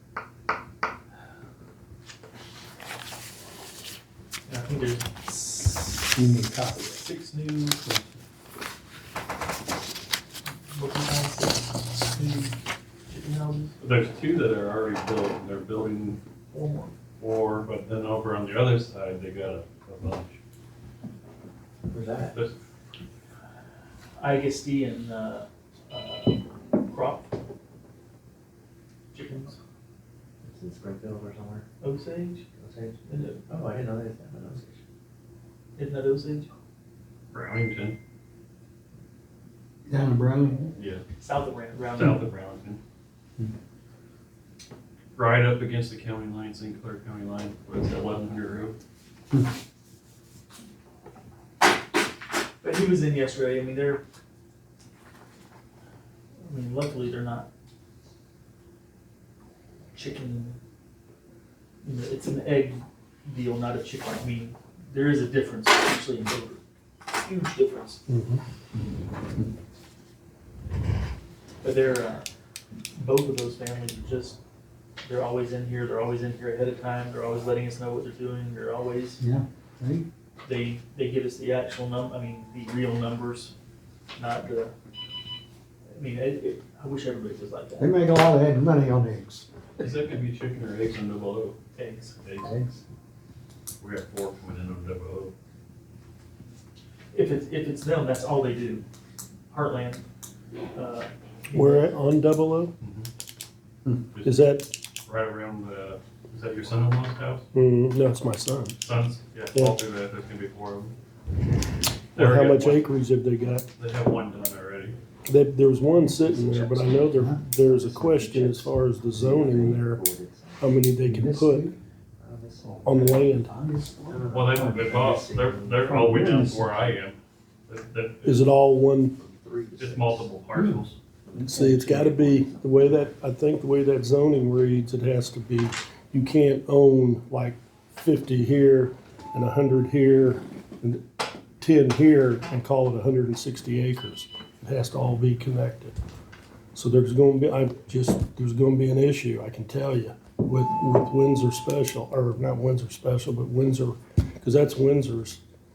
I think there's You need a copy. six new. What we found, six new chicken houses, There's two that are already built, and they're building four more. four, but then over on the other side, they got a a bunch. Where's that? There's ISD and, uh, uh, crop. Chickens, It's in Springfield or somewhere. Osage, Osage. isn't it, Oh, I didn't know they had an Osage. isn't that Osage? Brownington, Down in Brown. yeah, South of Round, Round. south of Brownington. Right up against the county line, St. Clair County line, with the eleven hundred road. But he was in yesterday, I mean, they're, I mean, luckily they're not chicken, you know, it's an egg deal, not a chicken, I mean, there is a difference actually in flavor, huge difference. But they're, uh, both of those families are just, they're always in here, they're always in here ahead of time, they're always letting us know what they're doing, they're always, Yeah, right? they, they give us the actual num, I mean, the real numbers, not the, I mean, it, it, I wish everybody was like They that. make a lot of head money on eggs. Is that gonna be chicken or eggs on double O? Eggs. Eggs. Eggs. We have four coming in on double O. If it's, if it's them, that's all they do. Heartland, uh. We're at on double O? Hmm. Is that, Right around the, is that your son-in-law's house? mm, no, it's my son. Sons, yeah, Yeah. all through that, there's gonna be four of them. They Well, how already much got one- acreage have they got? They have one done already. They, there was one sitting there, but I know there, there's a question as far as the zoning there, Oh, how many they can put on land. Well, they won't get off, they're, they're all the way down to where I am. That- that- Is it all one, It's multiple parcels. see, it's gotta be, the way that, I think the way that zoning reads, it has to be, you can't own like fifty here and a hundred here and ten here and call it hundred and sixty acres. It has to all be connected. So there's gonna be, I just, there's gonna be an issue, I can tell you, with, with Windsor Special, or not Windsor Special, but Windsor, because that's Windsor's.